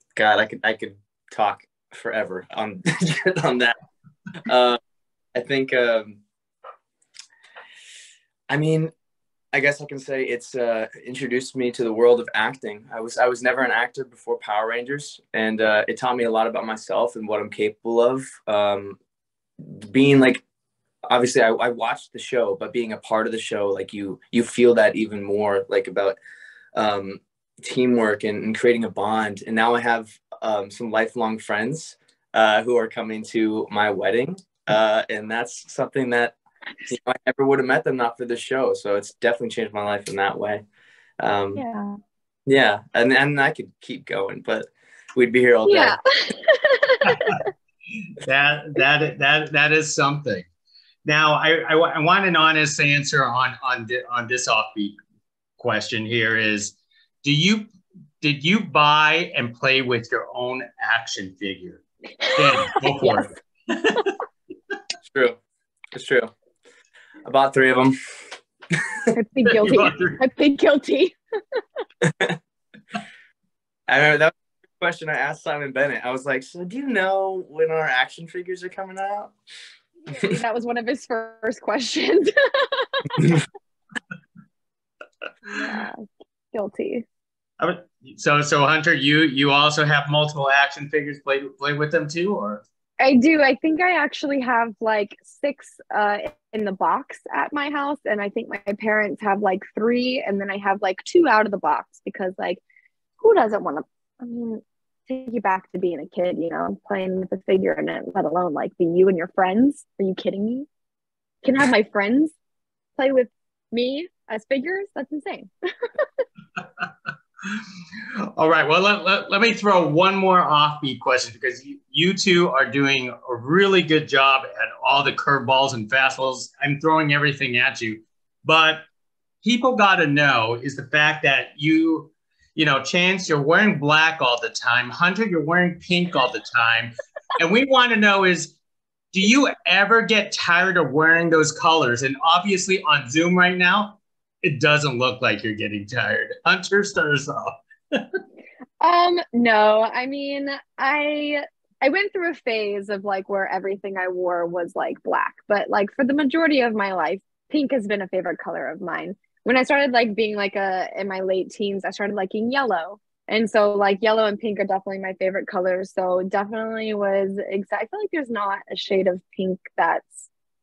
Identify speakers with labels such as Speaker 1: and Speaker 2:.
Speaker 1: God, I could I could talk forever on on that. Uh, I think. Um, I mean, I guess I can say it's uh, introduced me to the world of acting. I was I was never an actor before Power Rangers, and uh, it taught me a lot about myself and what I'm capable of. Um, being like obviously I, I watched the show, but being a part of the show, like you, you feel that even more like about um, teamwork and, and, creating a bond. And now I have um, some lifelong friends uh, who are coming to my wedding. Uh, and that's something that you know, I never would have met them not for the show. So it's definitely changed my life in that way. Um, yeah. Yeah. And, and I could keep going, but we'd be here all day. Yeah.
Speaker 2: that, that, that, that is something. Now, I, I, I, want an honest answer on on on this offbeat question. Here is, do you did you buy and play with your own action figure? Dan, go for it.
Speaker 1: it's true. It's true. I bought three of them.
Speaker 3: I plead guilty. I plead guilty.
Speaker 1: I remember that was the question I asked Simon Bennett. I was like, "So do you know when our action figures are coming out?"
Speaker 3: That was one of his first questions. yeah, guilty.
Speaker 2: So, so Hunter, you you also have multiple action figures. Play play with them too, or?
Speaker 3: I do. I think I actually have like six uh, in the box at my house, and I think my parents have like three, and then I have like two out of the box because like, who doesn't want to? I mean, take you back to being a kid, you know, playing with a figure in it, let alone like be you and your friends. Are you kidding me? Can have my friends play with me as figures? That's insane.
Speaker 2: All right. Well, let, let, let me throw one more offbeat question because you, you two are doing a really good job at all the curveballs and fastballs. I'm throwing everything at you. But people got to know is the fact that you, you know, Chance, you're wearing black all the time. Hunter, you're wearing pink all the time. and we want to know is, do you ever get tired of wearing those colors? And obviously on Zoom right now, it doesn't look like you're getting tired. Hunter starts off.
Speaker 3: um, no, I mean, I I went through a phase of like where everything I wore was like black, but like for the majority of my life, pink has been a favorite color of mine. When I started like being like a in my late teens, I started liking yellow. And so like yellow and pink are definitely my favorite colors. So definitely was exactly I feel like there's not a shade of pink that's